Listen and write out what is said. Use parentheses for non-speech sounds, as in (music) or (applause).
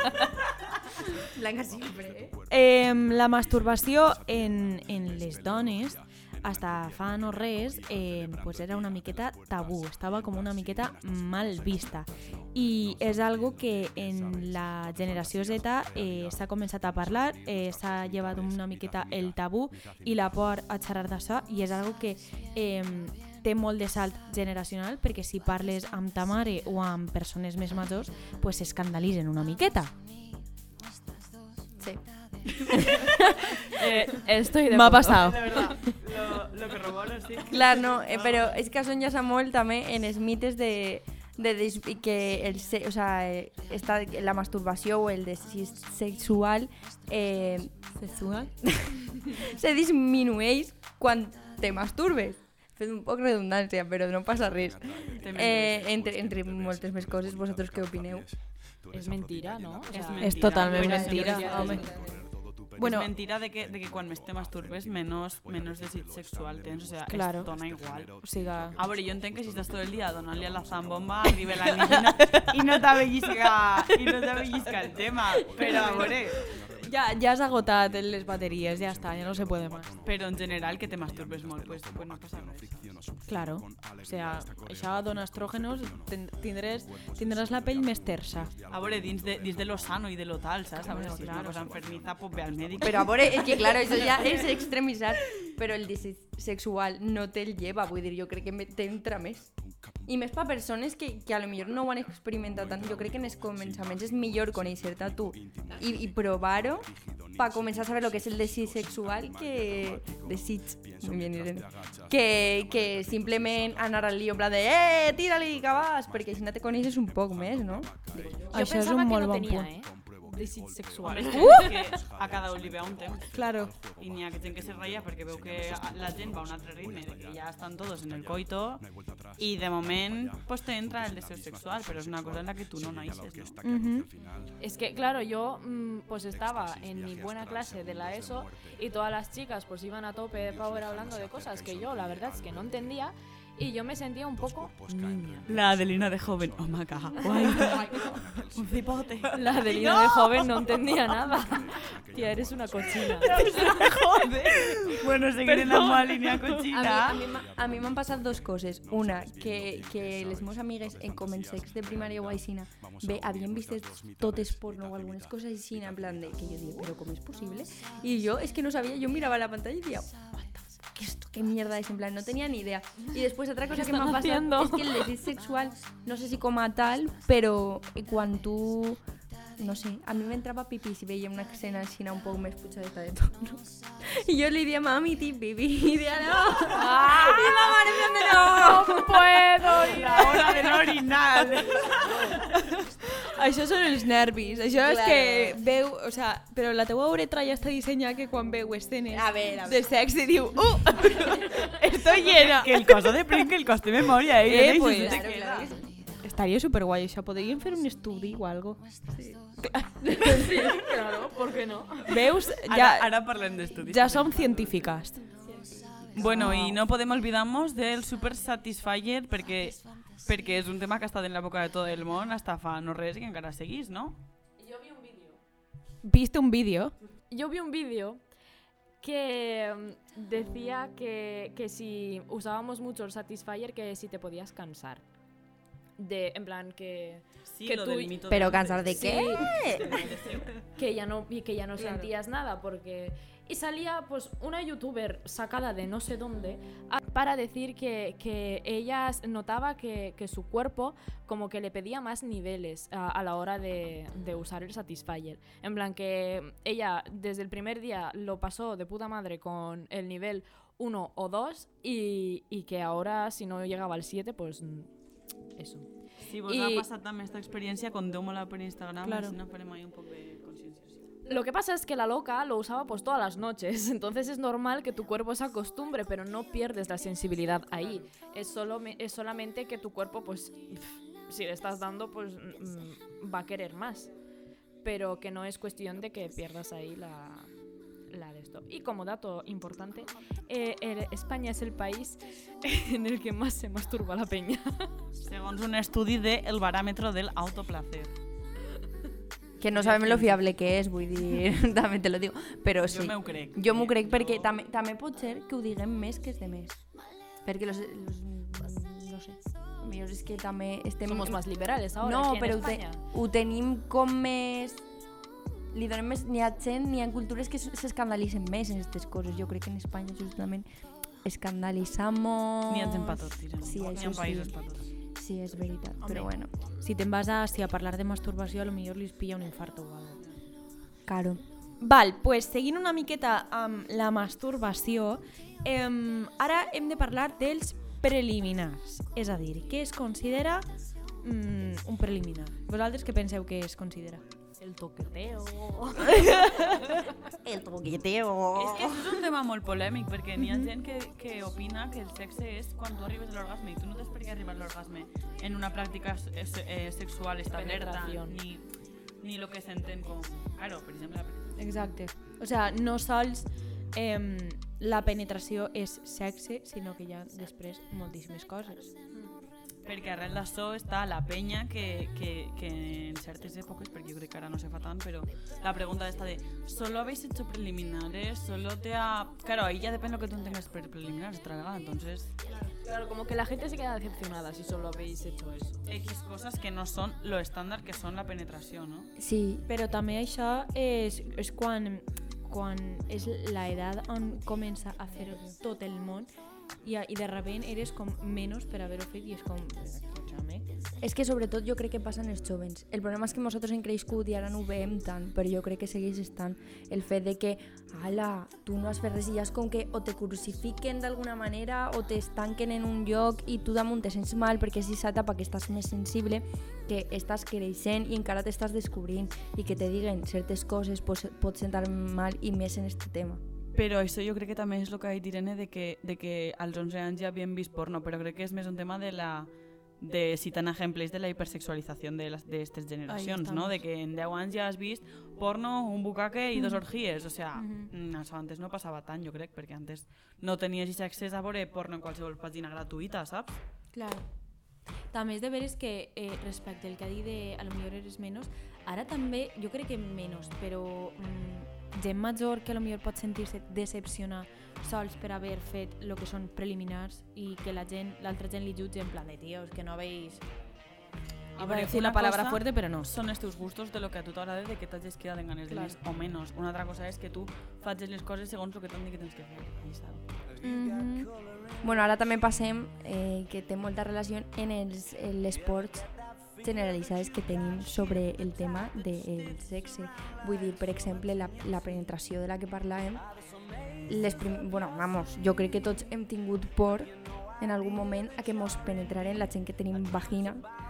Blanca sempre, eh? Eh, la masturbació en, en les dones hasta fa no res eh, pues era una miqueta tabú, estava com una miqueta mal vista i és algo que en la generació Z eh, s'ha començat a parlar, eh, s'ha llevat una miqueta el tabú i la por a xerrar d'això i és algo que eh, té molt de salt generacional perquè si parles amb ta mare o amb persones més majors pues s'escandalitzen una miqueta. Sí. Eh, estoy de M'ha acuerdo. passat. De verdad, lo, lo corroboro, sí. Clar, no, eh, però és que això enllaça molt també en els mites de, de dis- i que el, se- o sea, eh, està la masturbació o el desig sexual eh, Sexual? se disminueix quan te masturbes. Fes un poc redundància, però no passa res. Eh, entre, entre moltes més coses, vosaltres què opineu? Es mentira, ¿no? O sea, Es totalment Bueno, mentira. sí, sí, sí. Home. Bueno, es mentira de que, de que cuando más te masturbes, menos, menos desig sexual tens. O sea, Claro. es dona igual. O siga... A ver, yo entiendo que si estás todo el día donant-li a la zambomba, (laughs) arriba la niña y no te bellisca, y no te bellisca el tema. Pero, a veure, ah, Ya, ya has agotado las baterías, ya está, ya no se puede más. pero en general que te masturbes molt, pues, pues no pasa res. Claro. O sea, ya dona estrógenos, ten- tindràs, tindràs la pell més tersa. A veure, dins de, dins de lo sano y de lo tal, ¿sabes? A veure, si és una cosa enfermiza, pues ve al médico. Però a veure, és que claro, això ja és extremitzar, però el desig sexual no te'l lleva, vull dir, jo crec que me- t'entra més. I més per persones que, que a lo millor no ho han experimentat tant, jo crec que en els començaments és millor conèixer-te tu i, i provar-ho per començar a saber el que és el desig sexual que desig, muy bien, Irene, que, que simplement anar al lío en plan de eh, tira-li, que vas, perquè així no te coneixes un poc més, no? Digo jo. Yo Això és pensaba un que molt no bon tenía, punt. ¿eh? Desig sexual. que a cada un li ve un temps. Claro. I n'hi ha que gent que se ratlla perquè veu que la gent va a un altre ritme, de que ja estan tots en el coito, i de moment pues, te entra el deseo sexual, però és una cosa en la que tu no naixes, no? Es que, claro, yo mm, pues estaba en mi buena clase de la ESO y todas las chicas pues iban a tope de power hablando de cosas que yo la verdad es que no entendía y yo me sentía un poco niña. La Adelina de joven, oh my god, guai, un cipote. La Adelina de joven (laughs) (laughs) no entendía nada. Tía, eres una (laughs) cochina. Bueno, seguirem amb la línia A mi, a cochina. mi, m'ha- a mi m'han passat dos coses. Una, que, que les meves amigues en comencex de primària o aixina bé, havien vist totes porno o algunes coses així, en plan de, que jo dic, però com és possible? I jo, és que no sabia, jo mirava la pantalla i dia, what the fuck, ¿qué esto, qué mierda es, en plan, no tenía ni idea. Y después otra cosa que me ha están pasado haciendo? es que el desliz sexual, no sé si como a tal, pero cuando tú, no sé, a mí me entraba pipí si veía una escena así un poco más puchadeta de tono. Y yo le dije a mami, ti pipí, (laughs) y decía, no, y Ah, (laughs) mamá, no, no, no, puedo ir. La hora de l'orinal. Això són els nervis. Això és Claro. que veu... O sea, però la teua uretra ja està dissenyada que quan veu escenes A ver, a de ver. sexe diu Uh! (laughs) Estoy llena! Que el coso de Pringle, el coso de memoria, Eh, ¿eh? pues, Claro, Claro, claro que sí. Estaria superguai això. Podríem fer un estudi o algo. Claro, ¿por qué no? Veus? Ara, Ja, ara parlem d'estudis. ja som científiques. Bueno, i no podem oblidar-nos del Super Satisfyer perquè, perquè és un tema que ha estat en la boca de tot el món hasta fa no res i que encara seguís, no? Viste un vídeo? Yo vi un vídeo que mm, decía que, que si usábamos mucho el Satisfyer, que si te podías cansar. De, en plan, que, Sí, Que lo tú- del mito Pero cansar de qué? (laughs) que ya no, y que ya no sentías nada porque... Y salía pues una youtuber sacada de no sé dónde a- para decir que, que ella s- notaba que, que su cuerpo como que le pedía más niveles a, a la hora de, de usar el Satisfyer. En plan que ella desde el primer día lo pasó de puta madre con el nivel 1 o 2 y, y que ahora si no llegaba al 7 pues mm, eso. Si vos I- ha passat també aquesta experiència, conteu-me-la per Instagram, Claro. claro. si no farem ahí un poc de consciència. Lo que pasa es que la loca lo usaba pues todas las noches, (laughs) entonces es normal que tu cuerpo se acostumbre, pero no pierdes la sensibilidad ahí. Es, solo, es solamente que tu cuerpo pues pf, si le estás dando pues mm, mm, va a querer más, pero que no es cuestión de que pierdas ahí la, la de esto. Y como dato importante, eh, el- España es el país (laughs) en el que más se masturba la peña. Segons un estudi de El baràmetro del autoplacer. Que no sabem lo fiable que és, vull dir, (laughs) també te lo digo. Però sí, Jo me ho crec. Jo m'ho crec Jo- perquè també, també pot ser que ho diguem més que els de més. Perquè los, los, no sé, millor és que també estem... (laughs) Somos más liberales ahora. No, aquí en però ho, te, España. ho tenim com més... Li donem més... N'hi ha gent, n'hi ha cultures que s- s'escandalitzen més en aquestes coses. Jo crec que en Espanya justament escandalitzamos... N'hi ha gent pa tot, tira. Sí, N'hi això ha països sí. pa tot. Sí, és veritat, però bueno. Si te'n vas a Àsia a parlar de masturbació, a lo millor li pilla un infarto o alguna cosa. Caro. Val, pues seguint una miqueta amb la masturbació, em, ara hem de parlar dels preliminars. És a dir, què es considera mm, un preliminar? Vosaltres què penseu que es considera? El toqueteo. El truqueteo. És que això és un tema molt polèmic, perquè n'hi Mhm. ha gent que, que opina que el sexe és quan tu arribes a l'orgasme i tu no tens per què arribar a l'orgasme en una pràctica se- se- eh, sexual establerta, Penetración. ni, ni lo que s'entén com... Claro, per exemple, la penetración. Exacte. O sea, no sols em, la penetració és sexe, sinó que hi ha després moltíssimes coses. perquè arrel d'això està la penya que, que, que en certes èpoques, perquè jo crec que ara no se fa tant, però la pregunta està de ¿Solo habéis hecho preliminares? ¿Solo te ha...? Claro, ahí ya depende lo que tú entiendas por preliminares otra vez, entonces... Claro, como que la gente se queda decepcionada si solo habéis hecho eso. X cosas que no son lo estándar que son la penetración, ¿no? Sí, Però també això és, és quan, quan és la edat on comença a fer tot el món i, a- i de rebent eres com menys per haver-ho fet i és com... "Escolta-me". És que sobretot jo crec que passa en els jovens. El problema és que nosaltres hem crescut i ara no ho veiem tant, però jo crec que segueix estant el fet de que, ala, tu no has fet res i ja és com que o te crucifiquen d'alguna manera o t'estanquen en un lloc i tu damunt te sents mal perquè és aquesta etapa que estàs més sensible, que estàs creixent i encara t'estàs descobrint i que te diguen certes coses pues, pot sentar mal i més en este tema. Però això jo crec que també és el que ha dit Irene de que, de que als 11 anys ja havien vist porno, però crec que és més un tema de la de citant ejemples de la hipersexualització d'aquestes generacions, no? De que en 10 anys ja has vist porno, un bucaque i dos orgies, o sea, Mm-hmm. mm, això antes no passava tant, jo crec, perquè antes no tenies aquest accés a veure porno en qualsevol pàgina gratuïta, saps? Clar. També és de veres que eh, respecte al que ha dit de a lo millor eres menys, ara també jo crec que menys, però mm, gent major que a lo millor pot sentir-se decepcionar sols per haver fet el que són preliminars i que la gent, l'altra gent li jutge en plan de tio, és que no veis... A Iba a veure, decir una la palabra cosa- fuerte, però no. són els teus gustos de lo que a tu t'agrada de que t'hagis quedat en ganes de més o menys. Una altra cosa és que tu facis les coses segons el que t'han dit que tens que fer. Ahí està. Bueno, ara també passem eh, que té molta relació en els, en les esports generalitzades que tenim sobre el tema del sexe. Vull dir, per exemple, la, la penetració de la que parlàvem, les prim... bueno, vamos, jo crec que tots hem tingut por en algun moment a que mos penetraren la gent que tenim vagina